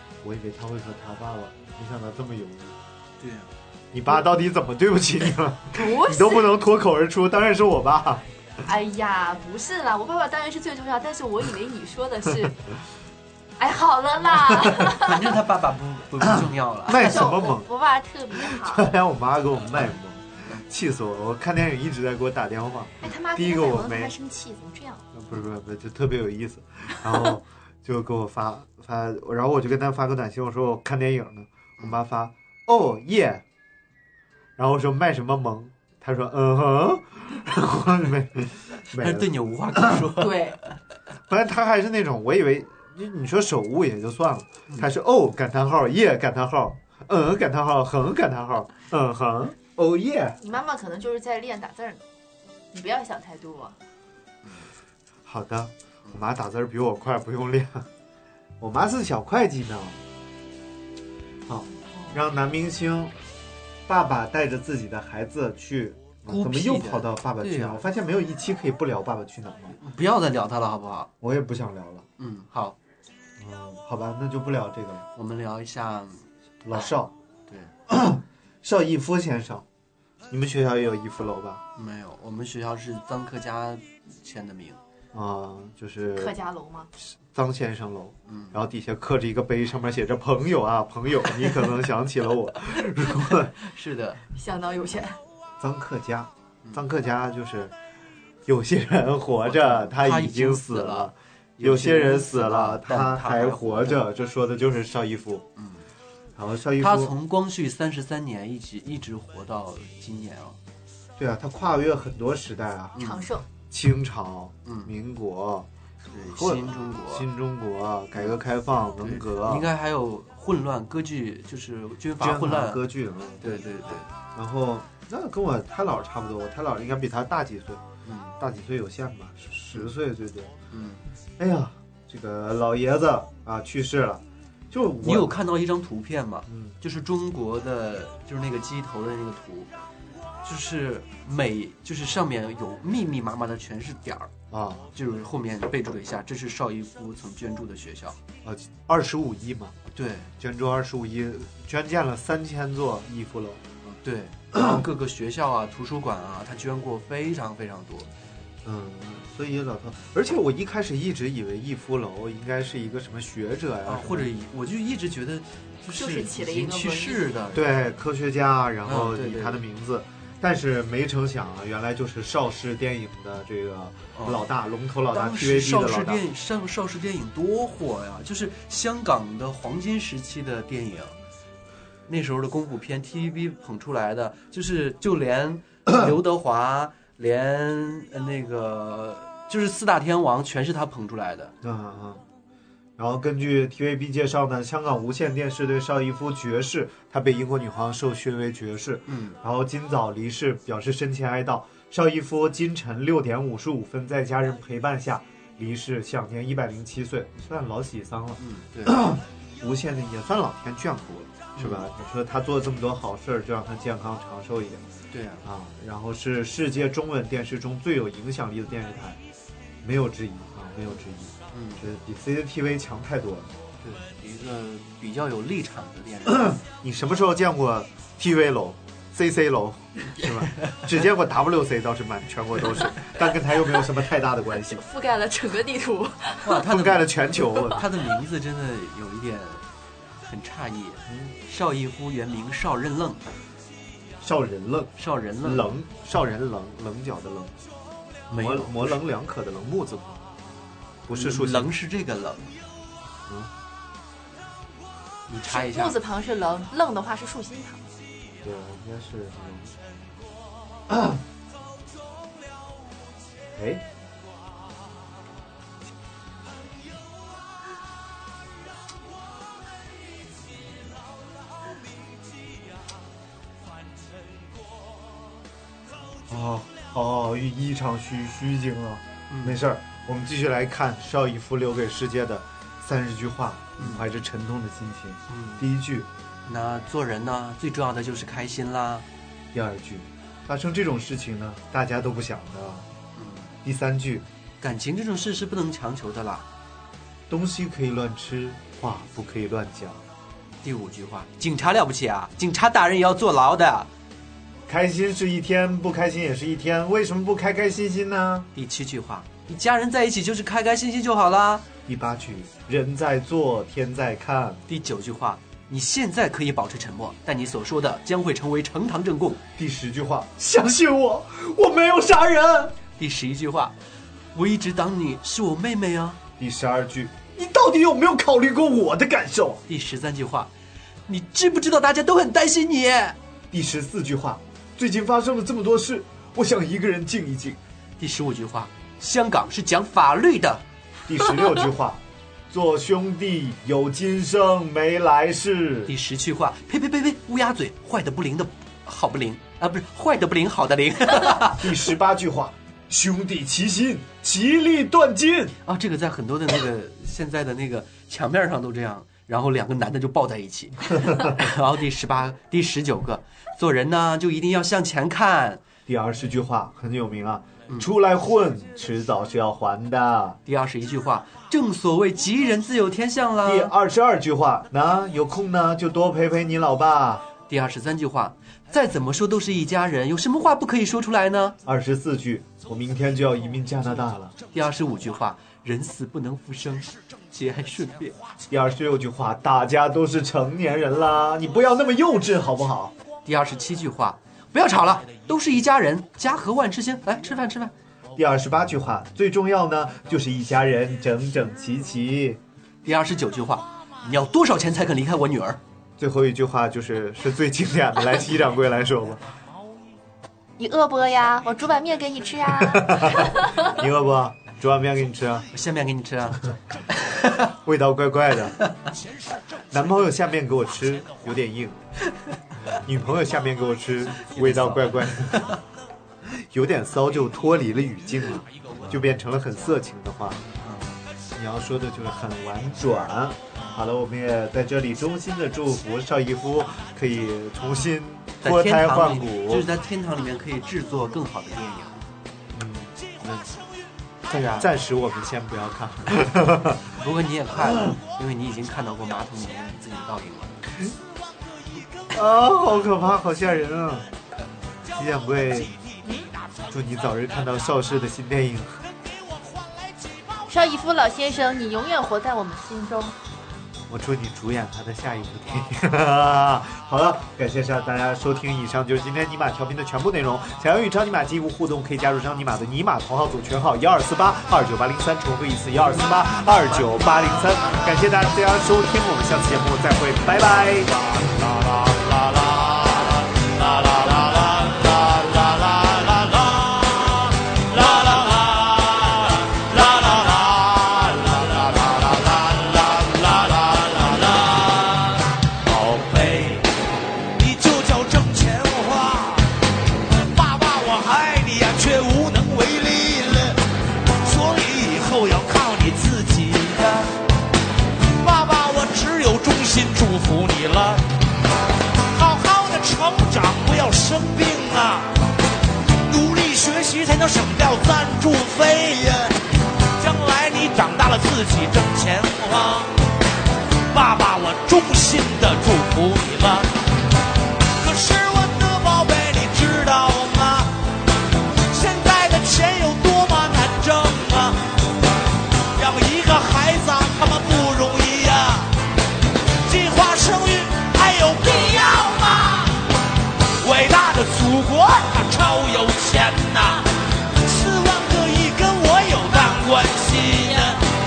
我以为他会说他爸爸，没想到这么犹豫。对啊呀、你爸到底怎么对不起你了？不你是都，不能脱口而出，当然是我爸。哎呀，不是啦，我爸爸当然是最重要，但是我以为你说的 是，哎，好了啦， 反正他爸爸不不不重要了。卖什就么我 萌？我爸特别好，后来我妈给我卖萌，气死我了！我看电影一直在给我打电话，哎，他妈第一个跟我他没还生气，怎么这样？啊不是不是不是，就特别有意思，然后就给我发发，然后我就跟她发个短信，我说我看电影呢，我妈发哦耶，然后我说卖什么萌，她说嗯哼， 然后没没但是了哎对，你无话可说， 对，反正她还是那种，我以为你你说手误也就算了，她是哦感叹号耶感叹号，嗯感叹号哼感叹号，嗯哼哦耶，你妈妈可能就是在练打字儿呢，你不要想太多。好的，我妈打字儿比我快，不用练，我妈是小会计呢。让男明星爸爸带着自己的孩子去，啊孤僻怎么又跑到《爸爸去对哪儿》呀我发现没有一期可以不聊《爸爸去哪儿》了，不要再聊他了，好不好？我也不想聊了。嗯，好，嗯，好吧，那就不聊这个了。我们聊一下。老邵，对， 邵逸夫先生，你们学校也有逸夫楼吧？没有，我们学校是臧克家签的名。啊、就是客家楼吗？张先生楼，嗯，然后底下刻着一个碑，上面写着“朋友啊，朋友，你可能想起了我”。如果 是的，相当有钱，臧克家，嗯臧克家就是有些人活着，他已经死了；有些人死了，他还活。着。这说的就是邵逸夫。嗯，然后邵逸他夫，从光绪三十三年一直一直活到今年了。对啊，他跨越很多时代啊，嗯长寿。清朝、嗯，民国、对，或新中国，新中国、改革开放、文革、应该还有混乱割据，就是军阀军混阀乱。割据啊。对对对，然后那跟我太姥差不多，我太姥应该比他大几岁，嗯大几岁有限吧，十十岁最多。嗯，哎呀，这个老爷子啊去世了，就我你有看到一张图片吗？嗯。就是中国的，就是那个鸡头的那个图，就是每就是上面有密密麻麻的全是点儿，啊，就是后面备注了一下，这是邵逸夫曾捐助的学校。二十五亿嘛，对，捐助二十五亿，捐建了三千座逸夫楼。对，然后各个学校啊、图书馆啊，他捐过非常非常多。嗯，所以老头，而且我一开始一直以为逸夫楼应该是一个什么学者呀、啊，或者我就一直觉得，就就是已起了一经个去文世的，对科学家，然后嗯对以对他的名字。但是没成想啊，原来就是邵氏电影的这个嗯老大，龙头老大当时 TVB 邵的氏老大电影上邵氏电影多火呀，就是香港的黄金时期的电影，那时候的功夫片 TVB 捧出来的，就是就 连刘德华，连呃那个就是四大天王全是他捧出来的。嗯嗯嗯。然后根据 TVB 介绍呢，香港无线电视对邵逸夫爵士，他被英国女皇授勋为爵士。嗯，然后今早离世，表示深切哀悼。邵逸夫今晨六点五十五分，在家人陪伴下离世，享年一百零七岁，算老喜丧了。嗯，对，无限的也算老天眷顾了，是吧？你说他做了这么多好事儿，就让他健康长寿一点对呀、啊。然后是世界中文电视中最有影响力的电视台，没有之一啊，没有之一，嗯，这比 CCTV 强太多了。对，一个比较有立场的电 影。你什么时候见过 TV 楼、CC 楼，是吧？只见过 WC 倒是满全国都是，但跟它又没有什么太大的关系，覆盖了整个地 图，哇，他覆盖的了全球啊了。他的名字真的有一点很诧异。嗯邵逸夫原名邵任愣，少人愣，邵仁愣，棱少人棱，棱角的棱，没模有模棱两可的棱，木字旁，不是竖冷形。是这个冷，嗯你查一下木。字旁是棱，愣的话是竖心旁。对，应该是棱。哎，啊，哦，异常虚虚惊啊！没事儿，我们继续来看邵逸夫留给世界的三十句话，怀着沉痛的心情。嗯，第一句，那做人呢，最重要的就是开心啦。第二句，发生这种事情呢，大家都不想的。嗯，第三句，感情这种事是不能强求的啦。东西可以乱吃，话不可以乱讲。第五句话，警察了不起啊，警察打人也要坐牢的。开心是一天，不开心也是一天，为什么不开开心心呢？第七句话，一家人在一起就是开开心心就好啦。第八句，人在做，天在看。第九句话，你现在可以保持沉默，但你所说的将会成为呈堂证供。第十句话，相信我，我没有杀人。第十一句话，我一直当你是我妹妹啊。第十二句，你到底有没有考虑过我的感受？第十三句话，你知不知道大家都很担心你？第十四句话，最近发生了这么多事，我想一个人静一静。第十五句话，香港是讲法律的。第十六句话，做兄弟有今生没来世。第十句话，呸呸呸呸，乌鸦嘴，坏的不灵的，好不灵啊，不是坏的不灵，好的灵。 第十八句话，兄弟齐心，其利断金。啊，这个在很多的那个现在的那个墙面上都这样，然后两个男的就抱在一起。 然后第十八、第十九个，做人呢就一定要向前看。第二十句话很有名啊，出来混，迟早是要还的。第二十一句话，正所谓吉人自有天相啦。第二十二句话，那有空呢就多陪陪你老爸。第二十三句话，再怎么说都是一家人，有什么话不可以说出来呢？二十四句，我明天就要移民加拿大了。第二十五句话，人死不能复生，节哀顺变。第二十六句话，大家都是成年人啦，你不要那么幼稚好不好？第二十七句话，不要吵了，都是一家人，家和万事兴。来吃饭，吃饭。第二十八句话，最重要呢就是一家人整整齐齐。第二十九句话，你要多少钱才肯离开我女儿？最后一句话就是是最经典的，来西掌柜来说吧，你饿不饿呀？我煮碗面给你吃啊呀。 你饿不？煮碗面给你吃啊，我下面给你吃啊。味道怪怪的。男朋友下面给我吃，有点硬；女朋友下面给我吃，味道怪怪的，有点骚就脱离了语境了，就变成了很色情的话。你要说的就是很婉转。好了，我们也在这里衷心的祝福邵逸夫可以重新在脱天胎堂换里骨。就是在天堂里面可以制作更好的电影。对呀、嗯暂时我们先不要看。不过你也快了，因为你已经看到过马桶里面你自己的倒影了。 啊，好可怕，好吓人啊！李掌柜，祝你早日看到邵氏的新电影。邵逸夫老先生，你永远活在我们心中。我祝你主演他的下一部电影。 好了，感谢大家收听，以上就是今天尼玛调频的全部内容。想要与张尼玛进一步互动，可以加入张尼玛的尼玛同号组群号幺二四八二九八零三，重复一次幺二四八二九八零三。感谢大家收听，我们下次节目再会，拜拜。宝贝，你就叫挣钱花。爸爸，我爱你呀，却无能为力了，所以以后要靠你自己呀。爸爸，我只有衷心祝福你了，好好的成长，不要生病啊，努力学习才能省掉赞助费呀。将来你长大了，自己挣钱花。爸爸，我衷心的祝福你了。可是我的宝贝，你知道吗？现在的钱有多么难挣啊！养一个孩子啊他妈不容易呀、计划生育还有必要吗？伟大的祖国它超有钱呐、四万个亿跟我有蛋关系呀、